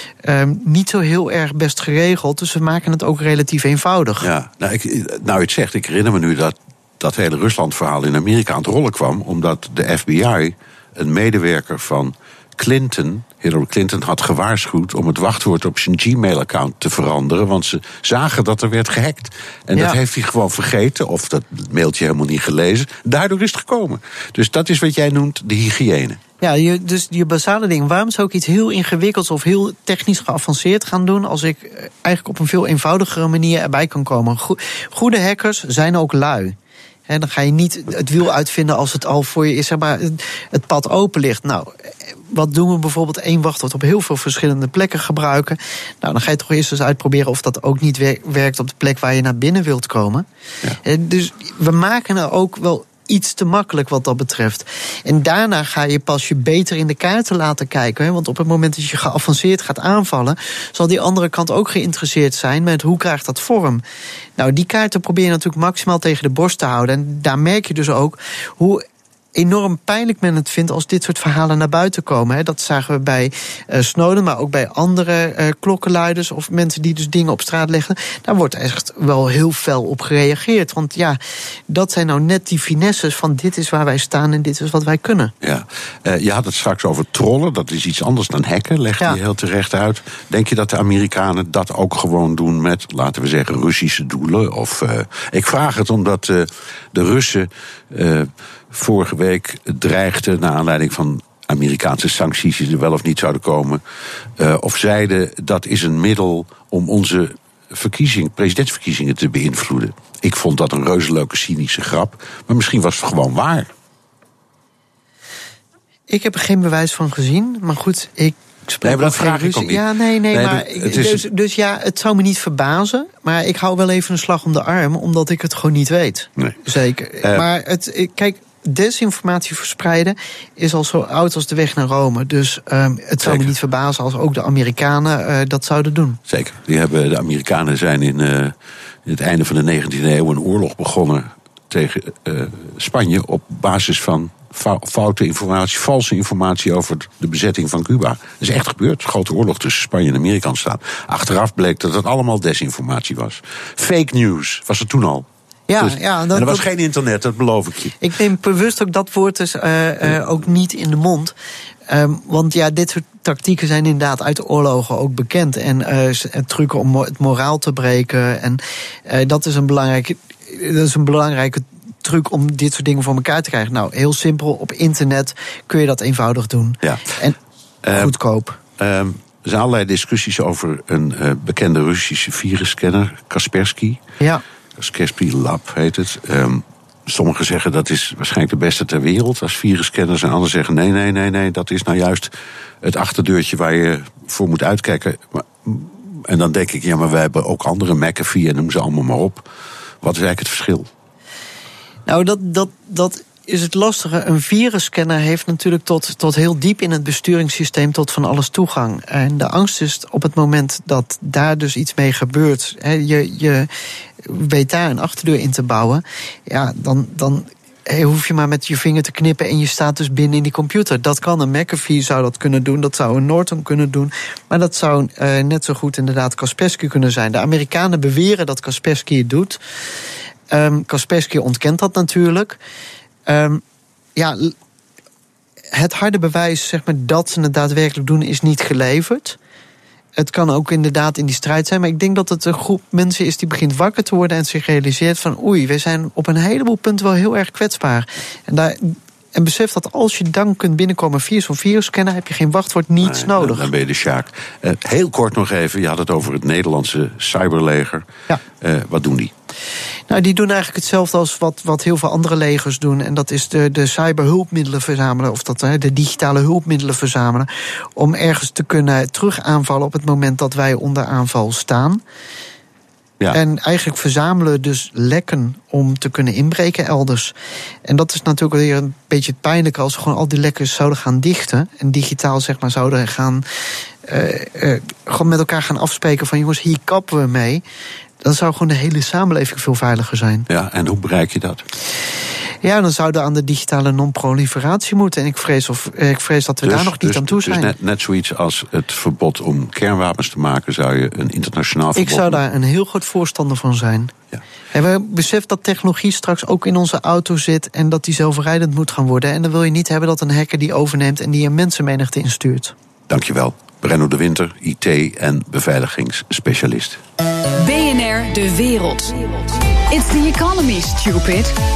eh, niet zo heel erg best geregeld. Dus we maken het ook relatief eenvoudig. Ja, nou, ik, nou het zegt, ik herinner me nu dat dat hele Rusland-verhaal in Amerika aan het rollen kwam, omdat de FBI een medewerker van Clinton, Hillary Clinton, had gewaarschuwd om het wachtwoord op zijn Gmail-account te veranderen, want ze zagen dat er werd gehackt. En Ja. dat heeft hij gewoon vergeten, of dat mailtje helemaal niet gelezen. Daardoor is het gekomen. Dus dat is wat jij noemt de hygiëne. Ja, je, dus je basale ding. Waarom zou ik iets heel ingewikkelds of heel technisch geavanceerd gaan doen... als ik eh, eigenlijk op een veel eenvoudigere manier erbij kan komen? Go- Goede hackers zijn ook lui. Dan ga je niet het wiel uitvinden als het al voor je is, zeg maar, het- pad open ligt. Nou, wat doen we bijvoorbeeld één wachtwoord op heel veel verschillende plekken gebruiken? Nou, dan ga je toch eerst eens uitproberen of dat ook niet wer- werkt op de plek waar je naar binnen wilt komen. Dus we maken er ook wel iets te makkelijk wat dat betreft. En daarna ga je pas je beter in de kaarten laten kijken. Hè? Want op het moment dat je geavanceerd gaat aanvallen, zal die andere kant ook geïnteresseerd zijn met hoe krijgt dat vorm. Nou, die kaarten probeer je natuurlijk maximaal tegen de borst te houden. En daar merk je dus ook hoe enorm pijnlijk men het vindt als dit soort verhalen naar buiten komen. Dat zagen we bij uh, Snowden, maar ook bij andere uh, klokkenluiders of mensen die dus dingen op straat leggen. Daar wordt echt wel heel fel op gereageerd. Want ja, dat zijn nou net die finesses van dit is waar wij staan en dit is wat wij kunnen. Ja, uh, je had het straks over trollen. Dat is iets anders dan hacken, legt ja. je heel terecht uit. Denk je dat de Amerikanen dat ook gewoon doen met, laten we zeggen, Russische doelen? Of, ik vraag het omdat de Russen vorige week dreigden, naar aanleiding van Amerikaanse sancties die er wel of niet zouden komen, uh, of zeiden dat is een middel om onze verkiezing, presidentsverkiezingen te beïnvloeden. Ik vond dat een reuze leuke cynische grap, maar misschien was het gewoon waar. Ik heb er geen bewijs van gezien, maar goed, ik Nee, maar dat vraag ik ook niet. Ja, nee, nee, nee maar dus, dus ja, het zou me niet verbazen. Maar ik hou wel even een slag om de arm, omdat ik het gewoon niet weet. Nee. Zeker. Uh, maar het, kijk, desinformatie verspreiden is al zo oud als de weg naar Rome. Dus um, het zou me niet verbazen als ook de Amerikanen uh, dat zouden doen. Zeker. Die hebben, de Amerikanen zijn in, uh, in het einde van de 19e eeuw een oorlog begonnen tegen uh, Spanje op basis van foute informatie, valse informatie over de bezetting van Cuba. Dat is echt gebeurd. Een grote oorlog tussen Spanje en Amerika ontstaan. Achteraf bleek dat het allemaal desinformatie was. Fake news was er toen al. Ja, dus, ja, dat, en er was dat, geen internet, dat beloof ik je. Ik neem bewust ook dat woord dus uh, uh, ook niet in de mond. Um, want ja, dit soort tactieken zijn inderdaad uit de oorlogen ook bekend. En uh, trucken om het moraal te breken. En dat is een belangrijke, dat is een belangrijke truc om dit soort dingen voor elkaar te krijgen. Nou, heel simpel. Op internet kun je dat eenvoudig doen. Ja. En goedkoop. er zijn allerlei discussies over een bekende Russische virusscanner, Kaspersky. Ja. Kaspersky Lab heet het. Um, sommigen zeggen dat is waarschijnlijk de beste ter wereld als virusscanners. En anderen zeggen nee, nee, nee, nee, dat is nou juist het achterdeurtje waar je voor moet uitkijken. Maar, en dan denk ik, ja, maar wij hebben ook andere McAfee en noem ze allemaal maar op. Wat is eigenlijk het verschil? Nou, dat, dat, dat is het lastige. Een virusscanner heeft natuurlijk tot, tot heel diep in het besturingssysteem tot van alles toegang. En de angst is op het moment dat daar dus iets mee gebeurt. Hè, je, je weet daar een achterdeur in te bouwen. Ja, dan. dan hoef je maar met je vinger te knippen en je staat dus binnen in die computer. Dat kan een McAfee zou dat kunnen doen, dat zou een Norton kunnen doen. Maar dat zou uh, net zo goed inderdaad Kaspersky kunnen zijn. De Amerikanen beweren dat Kaspersky het doet. Um, Kaspersky ontkent dat natuurlijk. Um, ja, het harde bewijs zeg maar, dat ze het daadwerkelijk doen is niet geleverd. Het kan ook inderdaad in die strijd zijn. Maar ik denk dat het een groep mensen is die begint wakker te worden en zich realiseert van oei, we zijn op een heleboel punten wel heel erg kwetsbaar. En daar, en besef dat als je dan kunt binnenkomen via zo'n virusscanner, heb je geen wachtwoord niets nee, nodig. Dan ben je de Sjaak. Uh, heel kort nog even, je had het over het Nederlandse cyberleger. Ja. Uh, wat doen die? Nou, die doen eigenlijk hetzelfde als wat, wat heel veel andere legers doen. En dat is de, de cyberhulpmiddelen verzamelen, of dat, de digitale hulpmiddelen verzamelen. Om ergens te kunnen terug aanvallen op het moment dat wij onder aanval staan. Ja. En eigenlijk verzamelen dus lekken om te kunnen inbreken elders. En dat is natuurlijk weer een beetje pijnlijk als we gewoon al die lekkers zouden gaan dichten. En digitaal zeg maar zouden gaan. Uh, uh, gewoon met elkaar gaan afspreken van jongens, hier kappen we mee. Dan zou gewoon de hele samenleving veel veiliger zijn. Ja, en hoe bereik je dat? Ja, dan zouden we aan de digitale non-proliferatie moeten. En ik vrees, of, ik vrees dat we dus, daar nog niet dus, aan toe zijn. Dus net, net zoiets als het verbod om kernwapens te maken, zou je een internationaal verbod Ik zou daar een heel groot voorstander van zijn. Ja. En we beseffen dat technologie straks ook in onze auto zit en dat die zelfrijdend moet gaan worden. En dan wil je niet hebben dat een hacker die overneemt en die een mensenmenigte instuurt. Dankjewel. Brenno de Winter, IT- en beveiligingsspecialist. BNR De Wereld. It's the economy, stupid.